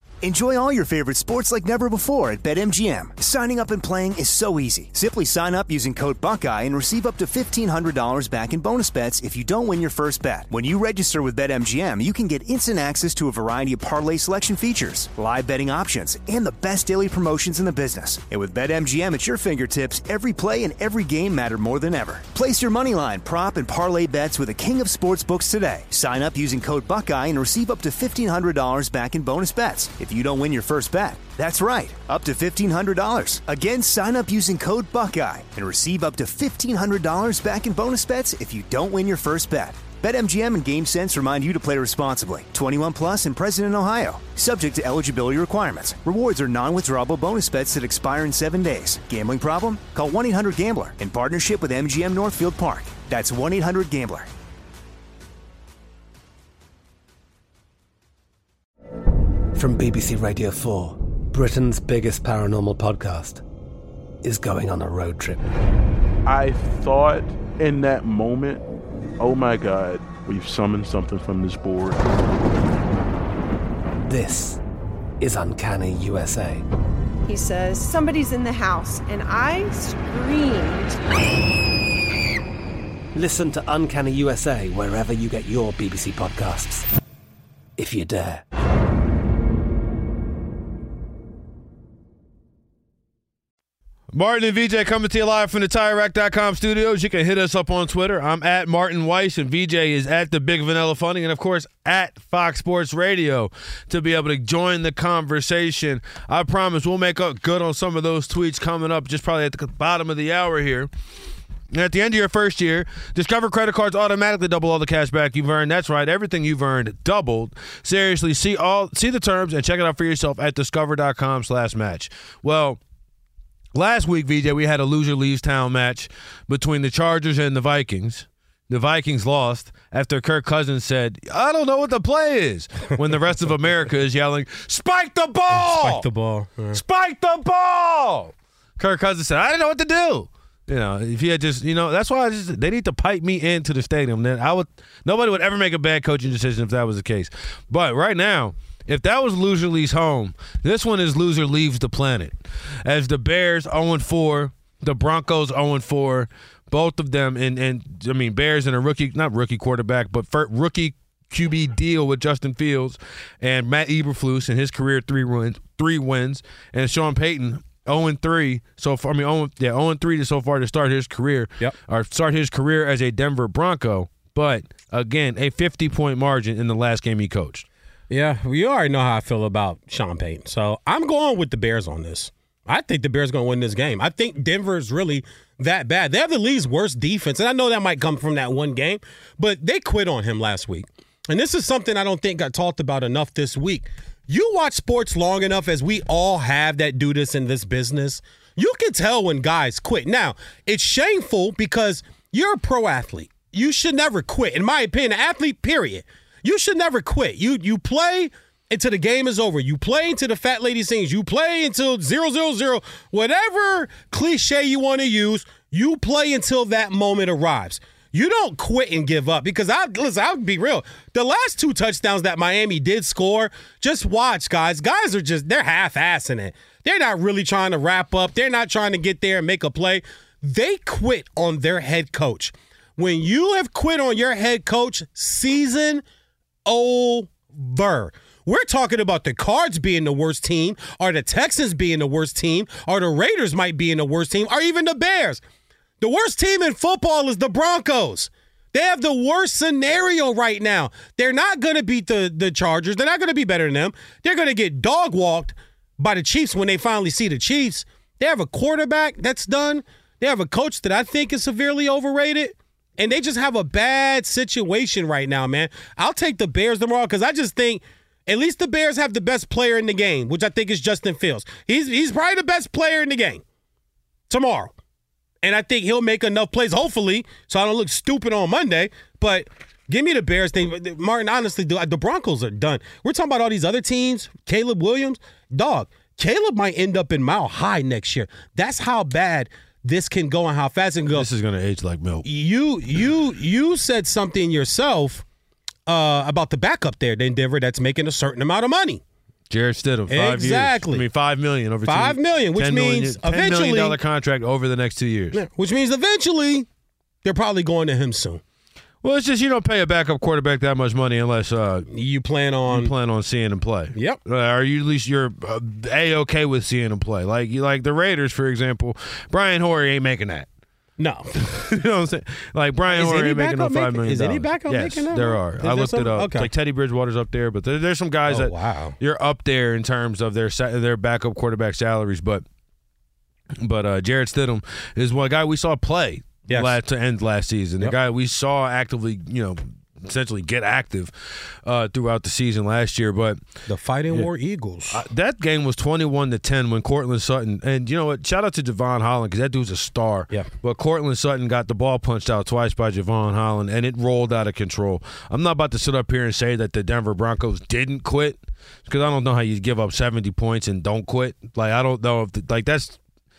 Enjoy all your favorite sports like never before at BetMGM. Signing up and playing is so easy. Simply sign up using code Buckeye and receive up to $1,500 back in bonus bets if you don't win your first bet. When you register with BetMGM, you can get instant access to a variety of parlay selection features, live betting options, and the best daily promotions in the business. And with BetMGM at your fingertips, every play and every game matter more than ever. Place your money line, prop, and parlay bets with the king of sportsbooks today. Sign up using code Buckeye and receive up to $1,500 back in bonus bets if you don't win your first bet. That's right, up to $1,500. Again, sign up using code Buckeye and receive up to $1,500 back in bonus bets if you don't win your first bet. BetMGM and GameSense remind you to play responsibly. 21 plus and present in Ohio, subject to eligibility requirements. Rewards are non-withdrawable bonus bets that expire in seven days. Gambling problem? Call 1-800-GAMBLER in partnership with MGM Northfield Park. That's 1-800-GAMBLER. From BBC Radio 4, Britain's biggest paranormal podcast is going on a road trip. I thought in that moment, oh my God, we've summoned something from this board. This is Uncanny USA. He says, Somebody's in the house, and I screamed. Listen to Uncanny USA wherever you get your BBC podcasts, if you dare. Martin and VJ coming to you live from the TireRack.com studios. You can hit us up on Twitter. I'm at Martin Weiss, and VJ is at the Big Vanilla Funny, and of course at Fox Sports Radio to be able to join the conversation. I promise we'll make up good on some of those tweets coming up, just probably at the bottom of the hour here. And at the end of your first year, Discover credit cards automatically double all the cash back you've earned. That's right, everything you've earned doubled. Seriously, see all see the terms and check it out for yourself at Discover.com/slash match. Well. Last week, VJ, we had a loser leaves town match between the Chargers and the Vikings. The Vikings lost after Kirk Cousins said, I don't know what the play is, when the rest of America is yelling, Spike the ball! Spike the ball. Yeah. Spike the ball! Kirk Cousins said, I didn't know what to do. You know, if he had just, you know, that's why I just they need to pipe me into the stadium. Then I would nobody would ever make a bad coaching decision if that was the case. But right now, if that was loser leaves home, this one is loser leaves the planet. As the Bears 0 4, the Broncos 0 4, both of them, and, and I mean, Bears and a rookie, not rookie quarterback, but rookie QB deal with Justin Fields and Matt Eberflus in his career three wins, three wins, and Sean Payton 0 3 so far. I mean, 0, yeah, 0 3 so far to start his career, yep. or start his career as a Denver Bronco. But again, a 50 point margin in the last game he coached. Yeah, you already know how I feel about Sean Payton. So I'm going with the Bears on this. I think the Bears going to win this game. I think Denver is really that bad. They have the league's worst defense, and I know that might come from that one game, but they quit on him last week. And this is something I don't think got talked about enough this week. You watch sports long enough, as we all have that do this in this business, you can tell when guys quit. Now, it's shameful because you're a pro athlete. You should never quit. In my opinion, athlete, period. You should never quit. You you play until the game is over. You play until the fat lady sings. You play until zero zero zero. Whatever cliche you want to use, you play until that moment arrives. You don't quit and give up because I listen. I'll be real. The last two touchdowns that Miami did score, just watch, guys. Guys are just they're half-assing it. They're not really trying to wrap up. They're not trying to get there and make a play. They quit on their head coach. When you have quit on your head coach, season over. We're talking about the Cards being the worst team, or the Texans being the worst team, or the Raiders might be in the worst team, or even the Bears. The worst team in football is the Broncos. They have the worst scenario right now. They're not going to beat the, the Chargers. They're not going to be better than them. They're going to get dog walked by the Chiefs when they finally see the Chiefs. They have a quarterback that's done. They have a coach that I think is severely overrated. And they just have a bad situation right now, man. I'll take the Bears tomorrow because I just think at least the Bears have the best player in the game, which I think is Justin Fields. He's he's probably the best player in the game tomorrow. And I think he'll make enough plays, hopefully, so I don't look stupid on Monday. But give me the Bears thing. Martin, honestly, the Broncos are done. We're talking about all these other teams, Caleb Williams, dog. Caleb might end up in Mile High next year. That's how bad this can go and how fast it can go. This is going to age like milk. You you you said something yourself uh, about the backup there in Denver that's making a certain amount of money. Jarrett Stidham, five Exactly. years. I mean, five million over Five two, million, which $10 million- means 10 million eventually- dollar contract over the next two years. Which means eventually they're probably going to him soon. Well, it's just you don't pay a backup quarterback that much money unless uh, you plan on you plan on seeing him play. Yep. Uh, or you at least you're uh, a okay with seeing him play. Like you like the Raiders, for example. Brian Hoyer ain't making that. No. you know what I'm saying? Like Brian Is Hoyer ain't making no five million. is any backup yes, making that? There are. Is I there looked it up. Okay. Like Teddy Bridgewater's up there, but there, there's some guys Oh, that wow. you're up there in terms of their their backup quarterback salaries. But but uh, Jarrett Stidham is one guy we saw play Yes. last, to end last season. The Yep. guy we saw actively, you know, essentially get active uh, throughout the season last year. But The Fighting Yeah. War Eagles. uh, that game was 21 to 10 when Courtland Sutton and you know what? Shout out to Jevon Holland because that dude's a star. Yeah. But Courtland Sutton got the ball punched out twice by Jevon Holland and it rolled out of control. I'm not about to sit up here and say that the Denver Broncos didn't quit because I don't know how you give up 70 points and don't quit. Like I don't know if the, like that's.